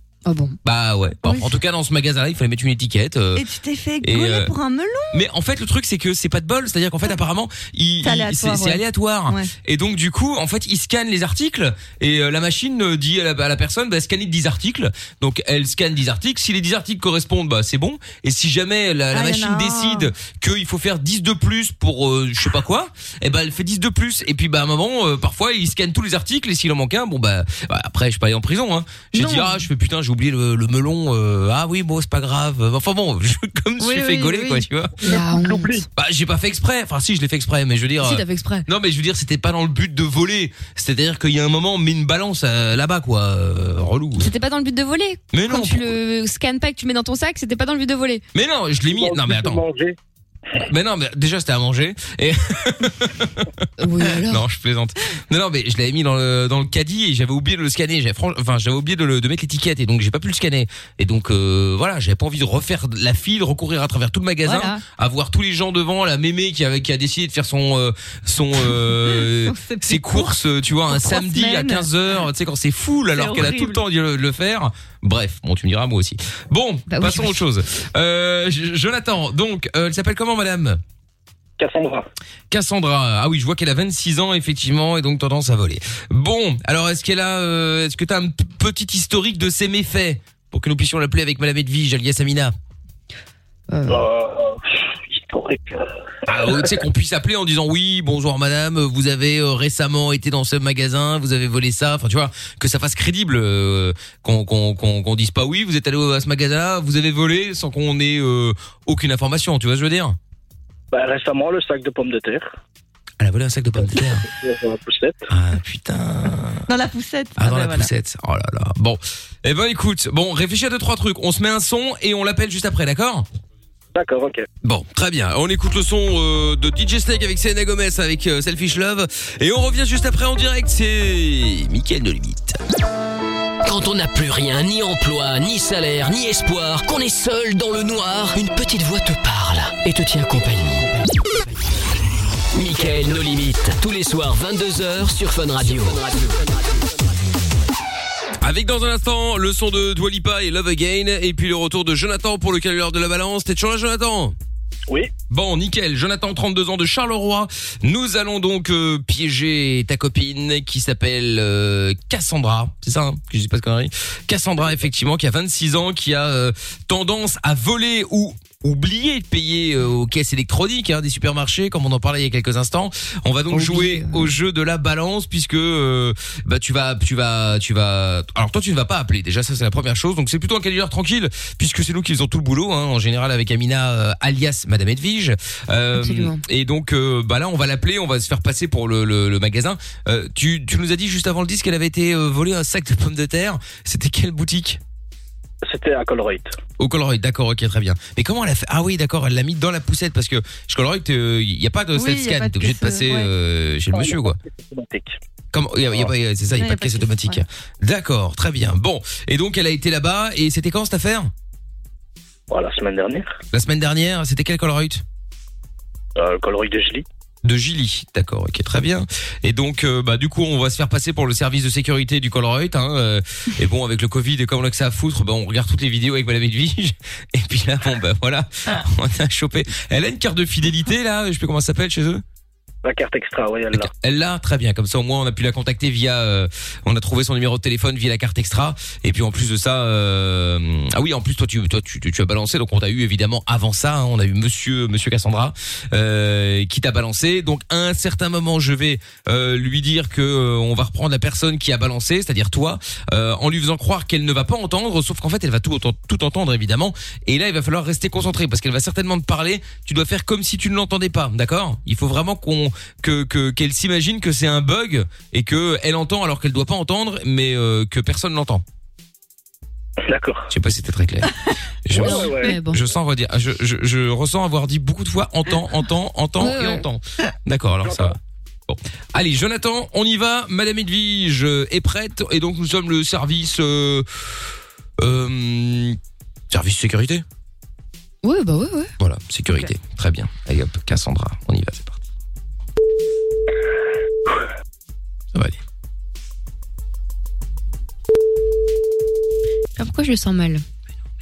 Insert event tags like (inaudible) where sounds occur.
Oh bon. Bah ouais. Bon, Oui. En tout cas, dans ce magasin-là, il fallait mettre une étiquette. euh, Et tu t'es fait Et, gauler euh, pour un melon Mais en fait, le truc, c'est que c'est pas de bol. C'est-à-dire qu'en fait, apparemment, il, il- C'est aléatoire, c'est c'est ouais. aléatoire. Ouais. Et donc, du coup, en fait, il scanne les articles et euh, la machine euh, dit à la, à la personne, bah, scanner 10 articles. Donc, elle scanne 10 articles. Si les 10 articles correspondent, bah, c'est bon. Et si jamais la, la Ah, y en machine a un. décide qu'il faut faire 10 de plus pour euh, je sais pas quoi, et ben elle fait 10 de plus. Et puis, bah, à un moment, euh, parfois, il scanne tous les articles et s'il en manque un, bon, bah, bah, après, je peux aller en prison. Hein. J'ai Non. dit, ah, je fais putain, j'ai oublié le, le melon. euh, ah oui, bon, c'est pas grave. Enfin bon, (laughs) je- comme je Oui, suis fait oui, gauler, oui. quoi, tu vois. La honte. l'oublies. Bah, j'ai pas fait exprès. Enfin, si, je l'ai fait exprès, mais je veux dire. Si, euh, t'as fait exprès. Non, mais je veux dire, c'était pas dans le but de voler. C'est-à-dire qu'il y a un moment, on met une balance euh, là-bas, quoi. Euh, relou. C'était pas dans le but de voler. Mais Quand non, tu pour- le scannes pas et que tu le mets dans ton sac, c'était pas dans le but de voler. mais non, je l'ai mis. Non, mais attends. Manger. Mais non, mais déjà, c'était à manger. Oui, alors. Non, je plaisante. Non, non, mais je l'avais mis dans le, dans le caddie et j'avais oublié de le scanner. J'avais franch- Enfin, j'avais oublié de, le, de mettre l'étiquette et donc j'ai pas pu le scanner. Et donc, euh, voilà, j'avais pas envie de refaire la file, recourir à travers tout le magasin. Voilà. à voir tous les gens devant la mémé qui a, qui a décidé de faire son euh, son euh, ses courses euh, tu vois un trois samedi semaines. à 15h tu sais quand c'est full alors qu'elle a tout le horrible. temps dû le, le faire bref bon tu me diras moi aussi bon Bah oui, passons oui. aux choses euh, J- Jonathan donc euh, elle s'appelle comment madame Cassandra. Cassandra ah oui je vois qu'elle a 26 ans effectivement et donc tendance à voler bon alors est-ce qu'elle a euh, est-ce que t'as un p- petit historique de ses méfaits pour que nous puissions l'appeler avec madame Edwige alias Amina Euh, Euh, pff, historique. euh, Ah, euh, tu sais qu'on puisse appeler en disant oui bonjour madame euh, vous avez euh, récemment été dans ce magasin vous avez volé ça enfin tu vois que ça fasse crédible euh, qu'on qu'on qu'on qu'on dise pas oui vous êtes allé au- à ce magasin là vous avez volé sans qu'on ait euh, aucune information tu vois ce que je veux dire bah, récemment, le sac de pommes de terre. Ah, elle a volé un sac de pommes de (laughs) terre Dans la poussette. ah putain Dans la poussette. ah dans ben la voilà. poussette oh là là bon eh ben écoute bon réfléchis à deux trois trucs on se met un son et on l'appelle juste après d'accord D'accord, ok. Bon, très bien. On écoute le son euh, de DJ Snake avec Selena Gomez avec euh, Selfish Love et on revient juste après en direct. C'est Mickaël de Limite. Quand on n'a plus rien, ni emploi, ni salaire, ni espoir, qu'on est seul dans le noir, une petite voix te parle et te tient compagnie. Michael, nos limites, tous les soirs 22h sur Fun Radio. Avec dans un instant le son de Dwalipa et Love Again et puis le retour de Jonathan pour le calendrier de la balance. T'es toujours là, Jonathan Oui. Bon, nickel. Jonathan, 32 ans de Charleroi. Nous allons donc euh, piéger ta copine qui s'appelle euh, Cassandra. C'est ça, hein, que je dis pas de conneries. Cassandra, effectivement, qui a 26 ans, qui a euh, tendance à voler ou oublié de payer euh, aux caisses électroniques hein, des supermarchés, comme on en parlait il y a quelques instants. On va donc jouer au jeu de la balance puisque euh, bah tu vas tu vas tu vas alors toi tu ne vas pas appeler déjà ça c'est la première chose donc c'est plutôt un canular tranquille puisque c'est nous qui faisons tout le boulot hein, en général avec Amina euh, alias Madame Edwige Euh, Absolument. et donc euh, bah là on va l'appeler on va se faire passer pour le, le- le magasin Euh, tu tu nous as dit juste avant le disque qu'elle avait été euh, volée un sac de pommes de terre c'était quelle boutique C'était à Colruyt. au Colruyt, d'accord, ok, très bien. Mais comment elle a fait Ah oui, d'accord, elle l'a mis dans la poussette parce que chez Colruyt, il n'y a pas de Oui, y self a scan, pas de t'es obligé de caisse, passer euh, ouais. euh, chez le Ah, y a monsieur, pas quoi. Automatique. Comme, y a- y a pas- c'est ça, il Ouais, n'y a pas de caisse automatique. D'accord, très bien. Bon, et donc elle a été là-bas et c'était quand cette affaire Voilà, la semaine dernière, La semaine dernière, c'était quel Colruyt euh, Colruyt de Gilly. de Gilly, d'accord, ok, très bien. Et donc, euh, bah, du coup, on va se faire passer pour le service de sécurité du Colruyt. Hein, euh, et bon, avec le Covid et comme on a que ça à foutre, bah, on regarde toutes les vidéos avec Madame Edwige. (laughs) Et puis là, bon, bah voilà, on a chopé. Elle a une carte de fidélité là, je sais plus comment ça s'appelle chez eux. La carte extra, oui, elle l'a. Elle l'a, très bien. Comme ça, au moins, on a pu la contacter via. euh, on a trouvé son numéro de téléphone via la carte extra. Et puis, en plus de ça, euh, ah oui, en plus, toi, tu, toi, tu, tu- tu as balancé. Donc, on t'a eu évidemment avant ça. hein, on a eu Monsieur, Monsieur Cassandra, euh, qui t'a balancé. Donc, à un certain moment, je vais euh, lui dire que euh, on va reprendre la personne qui a balancé, c'est-à-dire toi, euh, en lui faisant croire qu'elle ne va pas entendre. Sauf qu'en fait, elle va tout, entendre- tout entendre évidemment. Et là, il va falloir rester concentré parce qu'elle va certainement te parler. Tu dois faire comme si tu ne l'entendais pas, d'accord Il faut vraiment qu'on que que- qu'elle s'imagine que c'est un bug et que elle entend alors qu'elle doit pas entendre, mais euh, que personne l'entend. D'accord. Je sais pas si c'était (laughs) très clair. Je, Ouais, ouais, ouais. Mais bon. je sens redire. Je, je, je ressens avoir dit beaucoup de fois entend, entend, entend Ouais, et ouais. entend. D'accord, alors ça va. Bon. Allez, Jonathan, on y va. Madame Edwige euh, est prête et donc nous sommes le service euh, euh, service sécurité. Ouais, bah ouais, ouais. Voilà, sécurité. Très bien. Allez hop, Cassandra, on y va, c'est parti. Ça va aller. Ah, pourquoi je le sens mal